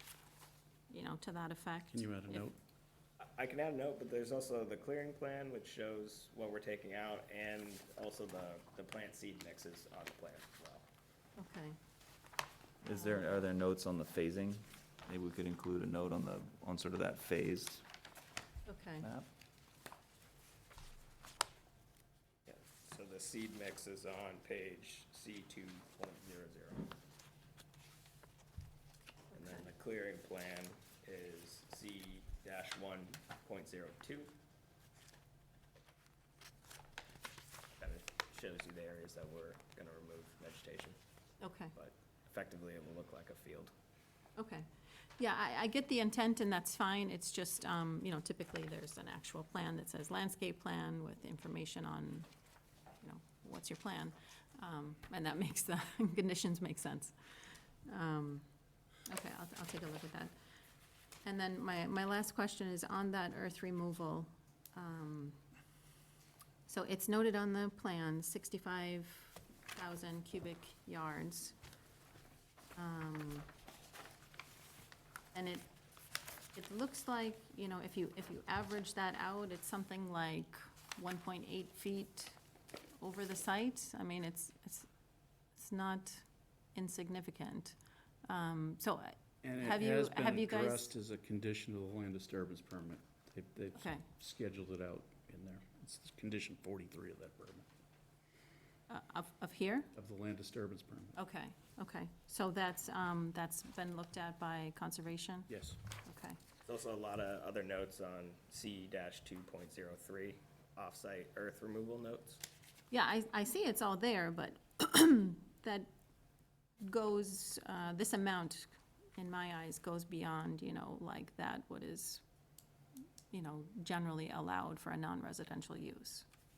you know, to that effect. Can you add a If- note? I can add a note, but there's also the clearing plan, which shows what we're taking out, and also the, the plant seed mixes on the plan as well. Okay, Is there, are there notes on the phasing? Maybe we could include a note on the, on sort of that phased okay, map? Yeah. So the seed mix is on page C two point zero zero. And then the clearing plan is C dash one point zero two. That it shows you the areas that we're gonna remove vegetation, okay, but effectively it will look like a field. okay. Yeah, I, I get the intent and that's fine, it's just, um, you know, typically there's an actual plan that says landscape plan with information on, you know, what's your plan? Um, and that makes the conditions make sense. Um, Okay, I'll, I'll take a look at that. And then my, my last question is on that earth removal. um, So it's noted on the plan, sixty-five thousand cubic yards. Um, And it, it looks like, you know, if you, if you average that out, it's something like one point eight feet over the site. I mean, it's, it's, it's not insignificant. Um, So I- And Have it you- has been have you guys- addressed as a condition of the land disturbance permit. They've, they've Okay. scheduled it out in there. It's condition forty-three of that permit, Uh, Of, of here? of the land disturbance permit. Okay, okay. So that's, um, that's been looked at by conservation? Yes. Okay, There's also a lot of other notes on C two point zero three, off-site earth removal notes. yeah, I, I see it's all there, but that goes, uh, this amount, in my eyes, goes beyond, you know, like that, what is, you know, generally allowed for a non-residential use,